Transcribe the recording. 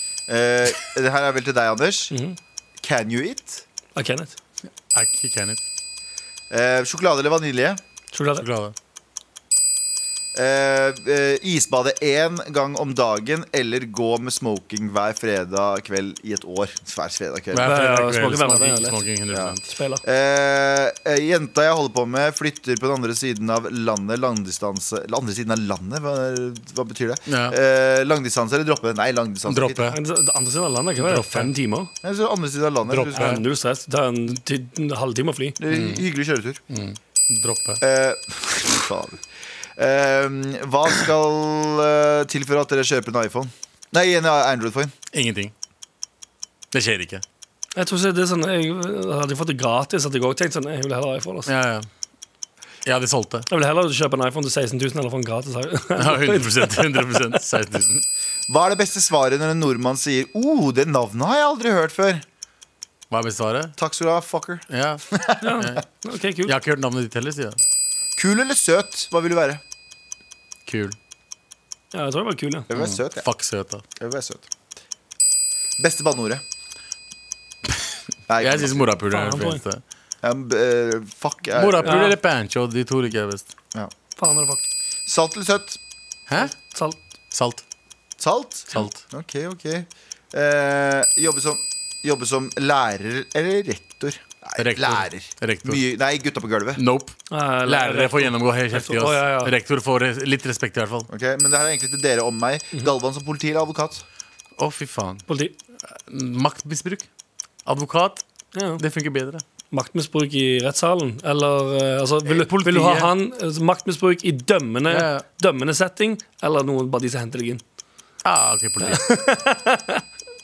Eh, det her er vel til deg, Anders. Mhm. Can you eat? Av Kenneth. I c- can it. Eh, sjokolade eller vanilje? Sjokolade. Sjokolade. Eh, eh, isbade én gang om dagen eller gå med smoking hver fredag kveld i et år. Hver fredag kveld. Hver Ja, fredag kveld, smaker venner, det smoking, er lett. smoking 100%. Spiller. Eh, eh, jenta jeg holder på med, flytter på den andre siden av landet. Langdistanse eller Andre siden av landet? Hva, hva betyr det? Ja. Eh, langdistanse eller droppe? Nei, langdistanse. Droppe. Men Det det andre siden av landet, hva er det? Droppe. Fem timer? Nei, så andre siden av landet. Droppe. Mm. Droppe. Ja. Null stress. Ta en, ti- en halvtime å fly. Hyggelig kjøretur. Droppe. Eh, faen. Eh, hva skal eh, til for at dere kjøper en iPhone? Nei, en Android-phone. Ingenting. Det skjer ikke. Jeg tror så det er sånn, jeg, Hadde jeg fått det gratis, hadde jeg også tenkt sånn Jeg vil heller ha iPhone. Altså. Ja, ja. Ja, de solgte. Jeg vil heller kjøpe en iPhone til 16 000 eller få en gratis. Ja, 100 100 16 000. Hva er det beste svaret når en nordmann sier 'Å, oh, det navnet har jeg aldri hørt før'? Hva er best svaret? Takk skal du ha, fucker. Ja. Ok, Jeg kult. har ikke hørt navnet ditt heller, sier jeg. Kul eller søt? Hva vil du være? Kul. Ja, jeg tror jeg var kul, ja. Jeg vil være søt, jeg. Fuck søt, da. Jeg vil være søt. Beste banneordet? Nei, Jeg syns morapuler er Faen, det Antoine. fineste. um, eh, Fuck er, Morapuler Ja. eller pancho, de to liker jeg best. Faen eller fuck. Salt eller søtt? Hæ? Salt. Salt. Salt? Salt. Ok, ok eh, jobbe, som, jobbe som lærer eller rektor? Nei, Rektor. lærer Rektor. Mye, Nei, gutta på gulvet Nope. Ja, eller- Lærere får gjennomgå helt heftig. Å, ja, ja. ass. Rektor får res- litt respekt, i hvert fall. Ok, Men det her er egentlig til dere om meg Mhm. Galvan som politi eller advokat Å, fy faen. Politi. Maktmisbruk. Advokat. Ja. Det funker bedre. Maktmisbruk i rettssalen. Eller eh, altså, vil, du- Politiet. vil du ha han altså, maktmisbruk i dømmende, Ja, ja. dømmende setting, eller noen bare de som henter deg inn? Ah, ok, politi.